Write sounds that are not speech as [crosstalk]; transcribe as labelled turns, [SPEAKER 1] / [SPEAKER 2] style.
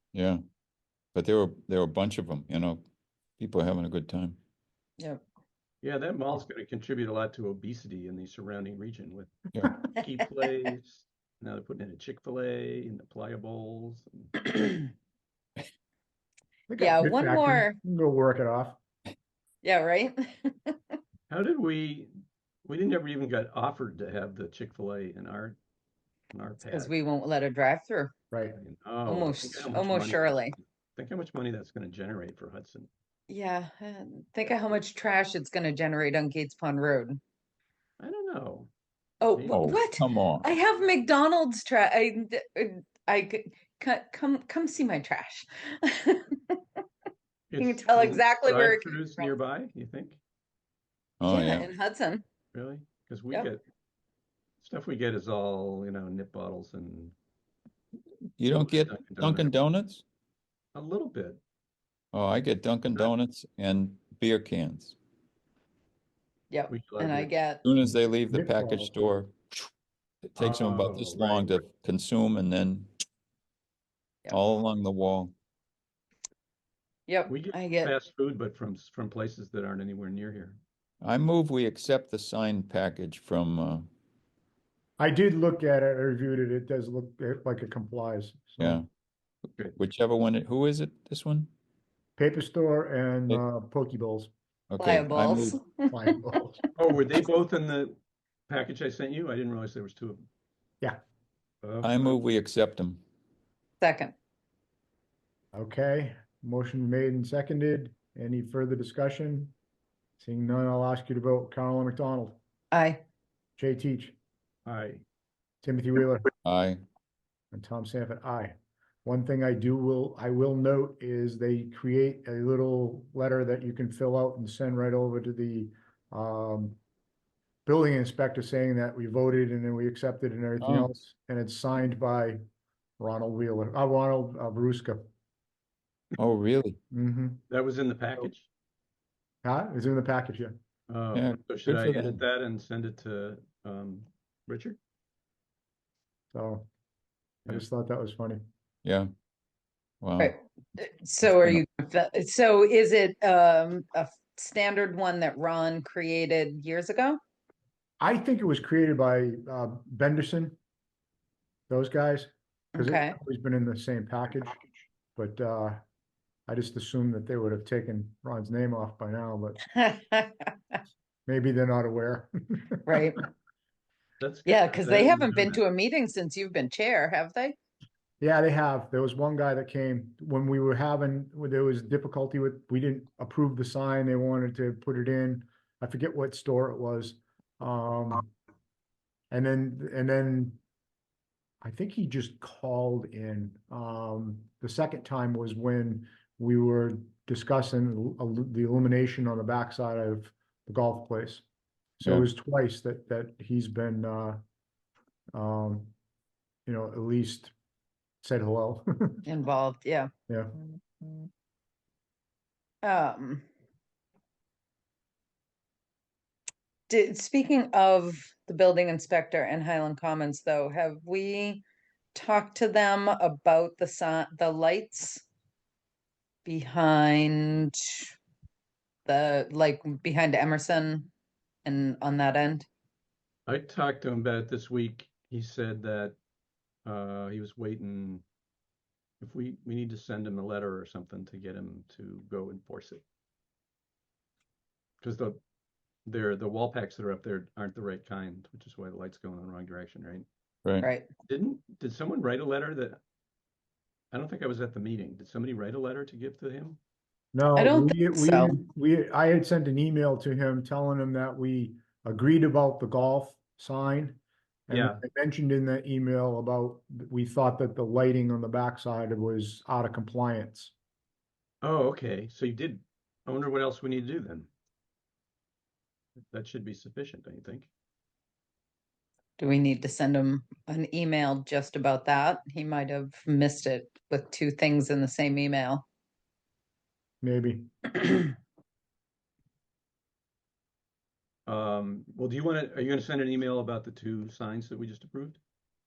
[SPEAKER 1] Yeah, but there were, there were a bunch of them, you know, people are having a good time.
[SPEAKER 2] Yep.
[SPEAKER 3] Yeah, that mall's gonna contribute a lot to obesity in the surrounding region with
[SPEAKER 1] Yeah.
[SPEAKER 2] [laughs]
[SPEAKER 3] key plays. Now they're putting in a Chick-fil-A and the Playa Bowls. and-
[SPEAKER 4] They got
[SPEAKER 2] Yeah,
[SPEAKER 4] good
[SPEAKER 2] one
[SPEAKER 4] back end.
[SPEAKER 2] more.
[SPEAKER 4] You can Go work it off.
[SPEAKER 2] Yeah, right?
[SPEAKER 3] How did we, we didn't ever even get offered to have the Chick-fil-A in our, in our
[SPEAKER 2] Because
[SPEAKER 3] pad.
[SPEAKER 2] we won't let her drive through,
[SPEAKER 4] Right.
[SPEAKER 3] And, oh, think
[SPEAKER 2] almost,
[SPEAKER 3] how much
[SPEAKER 2] almost
[SPEAKER 3] money-
[SPEAKER 2] surely.
[SPEAKER 3] Think how much money that's gonna generate for Hudson.
[SPEAKER 2] Yeah, and think of how much trash it's gonna generate on Gates Pond Road.
[SPEAKER 3] I don't know.
[SPEAKER 2] Oh,
[SPEAKER 3] Maybe.
[SPEAKER 2] wh-
[SPEAKER 1] Oh,
[SPEAKER 2] what?
[SPEAKER 1] Come on.
[SPEAKER 2] I have McDonald's trash. I, d- uh, I, c- c- come, come see my trash.
[SPEAKER 3] You
[SPEAKER 2] can tell exactly where it came
[SPEAKER 3] Drive-throughs
[SPEAKER 2] from.
[SPEAKER 3] nearby, you think?
[SPEAKER 2] [laughs]
[SPEAKER 1] Oh, yeah.
[SPEAKER 2] In Hudson.
[SPEAKER 3] Really? Because we
[SPEAKER 2] Yep.
[SPEAKER 3] get, stuff we get is all, you know, nip bottles and
[SPEAKER 1] You don't get Dunkin'
[SPEAKER 3] Donuts.
[SPEAKER 1] Donuts?
[SPEAKER 3] A little bit.
[SPEAKER 1] Oh, I get Dunkin'
[SPEAKER 3] Not-
[SPEAKER 1] Donuts and beer cans.
[SPEAKER 2] Yep.
[SPEAKER 3] We love
[SPEAKER 2] And I
[SPEAKER 3] you.
[SPEAKER 2] get,
[SPEAKER 1] Soon as they leave the
[SPEAKER 4] Nick
[SPEAKER 1] package
[SPEAKER 4] balls.
[SPEAKER 1] store, it takes them about this
[SPEAKER 3] Oh, right.
[SPEAKER 1] long to consume and then
[SPEAKER 2] Yeah.
[SPEAKER 1] all along the wall.
[SPEAKER 2] yep,
[SPEAKER 3] We get
[SPEAKER 2] I get,
[SPEAKER 3] fast food, but from s- from places that aren't anywhere near
[SPEAKER 2] [laughs]
[SPEAKER 3] here.
[SPEAKER 1] I move we accept the signed package from, uh,
[SPEAKER 4] I did look at it, I reviewed it. It does look it- like it complies. So
[SPEAKER 1] yeah. Oh,
[SPEAKER 3] Good.
[SPEAKER 1] Whichever one, it- who is it, this one?
[SPEAKER 4] Paper store and
[SPEAKER 1] Hey.
[SPEAKER 4] uh, Pokeballs.
[SPEAKER 1] Okay, I
[SPEAKER 2] pliables.
[SPEAKER 1] move-
[SPEAKER 4] Flying [laughs] balls.
[SPEAKER 3] Oh, were they both in the package I sent you? I didn't realize there was two of them.
[SPEAKER 4] Yeah.
[SPEAKER 3] Oh,
[SPEAKER 1] I move we accept them.
[SPEAKER 2] Second,
[SPEAKER 4] Okay, motion made and seconded. Any further discussion? Seeing none, I'll ask you to vote. Carolyn McDonald,
[SPEAKER 2] I,
[SPEAKER 4] Jay Teach,
[SPEAKER 3] Aye.
[SPEAKER 4] Timothy Wheeler.
[SPEAKER 1] Aye.
[SPEAKER 4] And Tom Sanford, aye. One thing I do will, I will note is they create a little letter that you can fill out and send right over to the um. Building inspector saying that we voted and then we accepted and everything
[SPEAKER 1] Oh.
[SPEAKER 4] else, and it's signed by Ronald Wheeler, uh, Ronald uh, Veruska.
[SPEAKER 1] Oh, really?
[SPEAKER 4] Mm-hmm.
[SPEAKER 3] That was in
[SPEAKER 1] Oh.
[SPEAKER 3] the package?
[SPEAKER 4] Huh? It's in the package, yeah.
[SPEAKER 3] Oh,
[SPEAKER 1] Yeah,
[SPEAKER 3] so should
[SPEAKER 1] good
[SPEAKER 3] I
[SPEAKER 1] for
[SPEAKER 3] edit
[SPEAKER 1] them.
[SPEAKER 3] that and send it to um Richard?
[SPEAKER 4] So. I
[SPEAKER 3] Yeah.
[SPEAKER 4] just thought that was funny.
[SPEAKER 1] Yeah. Wow.
[SPEAKER 2] Right. Uh, so are
[SPEAKER 1] gonna-
[SPEAKER 2] you, fe- so is it, um, a f- standard one that Ron created years ago?
[SPEAKER 4] I think it was created by uh Benderson. Those guys, because
[SPEAKER 2] Okay.
[SPEAKER 4] it's always been in the same package. But uh I just assumed that they would have taken Ron's name off by now, but maybe they're not aware.
[SPEAKER 2] [laughs]
[SPEAKER 4] [laughs]
[SPEAKER 2] Right,
[SPEAKER 3] That's.
[SPEAKER 2] yeah,
[SPEAKER 3] good.
[SPEAKER 2] because
[SPEAKER 3] I
[SPEAKER 2] they
[SPEAKER 3] didn't
[SPEAKER 2] haven't
[SPEAKER 3] know
[SPEAKER 2] been
[SPEAKER 3] that.
[SPEAKER 2] to a meeting since you've been chair, have they?
[SPEAKER 4] Yeah, they have. There was one guy that came when we were having, when there was difficulty with, we didn't approve the sign. They wanted to put it in. I forget what store it was. Um, and then, and then I think he just called in. Um, the second time was when we were discussing the il- the illumination on the backside of the golf place. So it
[SPEAKER 1] Yeah.
[SPEAKER 4] was twice that, that he's been, uh, um, you know, at least said hello. [laughs]
[SPEAKER 2] Involved, yeah. Mm-hmm.
[SPEAKER 4] Yeah.
[SPEAKER 2] Um. Did, speaking of the building inspector and Highland Commons though, have we talked to them about the sign, the lights? Behind the, like, behind Emerson and on that end?
[SPEAKER 3] I talked to him about it this week. He said that uh he was waiting. If we, we need to send him a letter or something to get him to go enforce it. Because the, they're, the wall packs that are up there aren't the right kind, which is why the light's going in the wrong direction, right?
[SPEAKER 1] Right.
[SPEAKER 2] Right,
[SPEAKER 3] Didn't, did someone write a letter that? I don't think I was at the meeting. Did somebody write a letter to give to him?
[SPEAKER 4] No,
[SPEAKER 2] I don't
[SPEAKER 4] we,
[SPEAKER 2] think
[SPEAKER 4] we-
[SPEAKER 2] so.
[SPEAKER 4] We, I had sent an email to him telling him that we agreed about the golf sign. And
[SPEAKER 3] Yeah.
[SPEAKER 4] I mentioned in that email about, th- we thought that the lighting on the backside was out of compliance.
[SPEAKER 3] Oh, okay, so you did. I wonder what else we need to do then? That should be sufficient, don't you think?
[SPEAKER 2] do we need to send him an email just about that? He might have missed it with two things in the same email.
[SPEAKER 4] Maybe.
[SPEAKER 3] Um, well, do you want to, are you going to send an email about the two signs that we just approved?